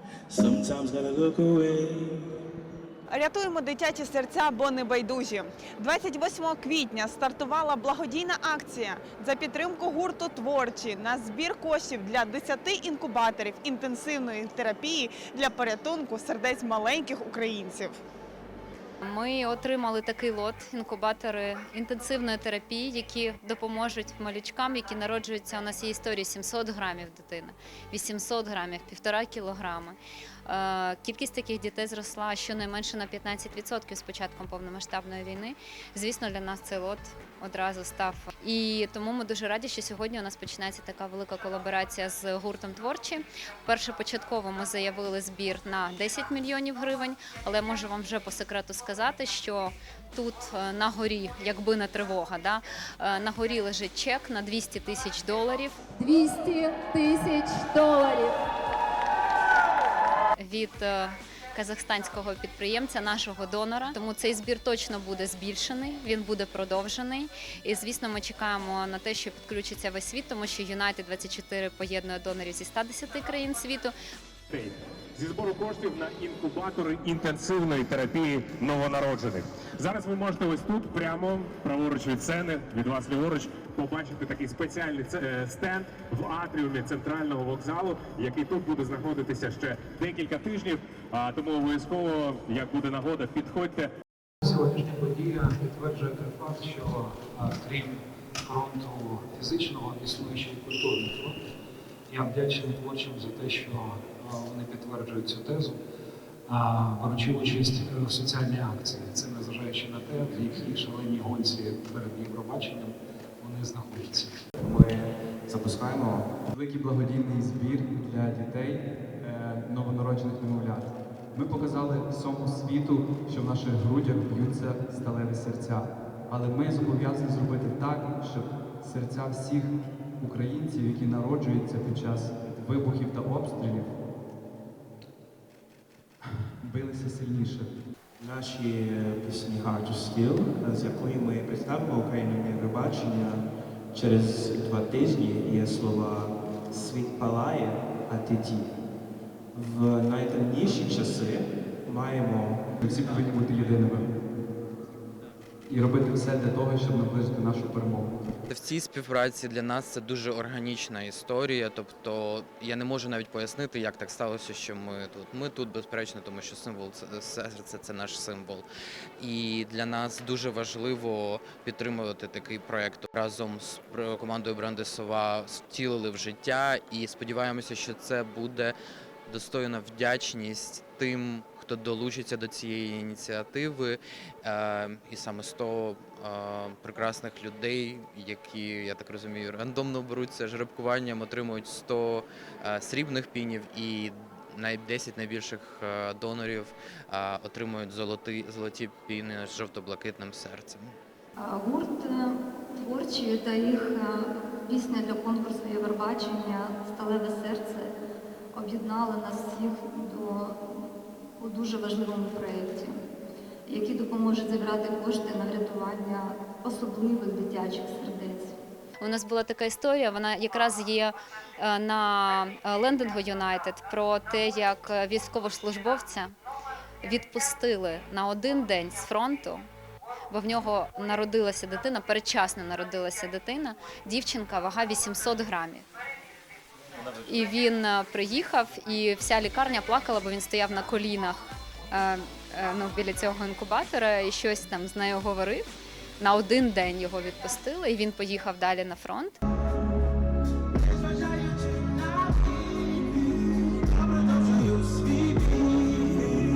Sometimes gotta look away. Рятуємо дитячі серця, бо не байдужі. 28 квітня стартувала благодійна акція за підтримку гурту творчі на збір коштів для 10 інкубаторів інтенсивної терапії для порятунку сердець маленьких українців. Ми отримали такий лот інкубатори інтенсивної терапії, які допоможуть малючкам, які народжуються. У нас є історії 700 грамів дитини, 800 грамів, півтора кілограми. Е, Кількість таких дітей зросла щонайменше на 15% з початком повномасштабної війни. Звісно, для нас цей лот одразу став. І тому ми дуже раді, що сьогодні у нас починається така велика колаборація з гуртом творчі. Першопочатково ми заявили збір на 10 мільйонів гривень, але можу вам вже по секрету сказати, що тут е, на горі, якби не тривога, да, е, на горі лежить чек на 200 тисяч доларів 200 тисяч доларів. від е, казахстанського підприємця, нашого донора. Тому цей збір точно буде збільшений, він буде продовжений. І звісно, ми чекаємо на те, що підключиться весь світ, тому що United 24 поєднує донорів зі 110 країн світу. Зі збору коштів на інкубатори інтенсивної терапії новонароджених. Зараз ви можете ось тут, прямо праворуч від сцени, від вас ліворуч, побачити такий спеціальний е, стенд в атріумі центрального вокзалу, який тут буде знаходитися ще декілька тижнів. А тому обов'язково, як буде нагода, підходьте. Сьогоднішня подія підтверджує той факт, що крім фронту фізичного існує ще культурний фронт. Я вдячний творчим за те, що вони підтверджують цю тезу, беручи участь в соціальній акції. Це незважаючи на те, в якій шаленій гонці перед Євробаченням вони знаходяться. Ми запускаємо великий благодійний збір для дітей е, новонароджених немовлят. Ми показали всьому світу, що в наших грудях б'ються сталеві серця. Але ми зобов'язані зробити так, щоб серця всіх українців, які народжуються під час вибухів та обстрілів, билися сильніше. Наші пісні Hard to Steal, з якою ми представимо Україну Євробачення через два тижні є слова Світ палає, а ти ті. В найтемніші часи маємо всі повинні бути єдиними і робити все для того, щоб наближити нашу перемогу. В цій співпраці для нас це дуже органічна історія. Тобто я не можу навіть пояснити, як так сталося, що ми тут. Ми тут безперечно, тому що символ серце це наш символ. І для нас дуже важливо підтримувати такий проект разом з командою Бренди Сова втілили в життя. І сподіваємося, що це буде достойна вдячність тим, хто долучиться до цієї ініціативи, е, і саме 100 е, прекрасних людей, які, я так розумію, рандомно беруться жеребкуванням, отримують 100 е, срібних пінів і 10 найбільших донорів отримують золоті, золоті піни з жовто-блакитним серцем. Гурт творчі та їх пісня для конкурсу Євробачення Сталеве серце об'єднали нас всіх до у дуже важливому проєкті, який допоможе зібрати кошти на врятування особливих дитячих сердець. У нас була така історія, вона якраз є е, на е, лендингу United про те, як е, військовослужбовця відпустили на один день з фронту, бо в нього народилася дитина, передчасно народилася дитина, дівчинка, вага 800 грамів. І він е, приїхав, і вся лікарня плакала, бо він стояв на колінах е, е, ну, біля цього інкубатора і щось там з нею говорив. На один день його відпустили, і він поїхав далі на фронт.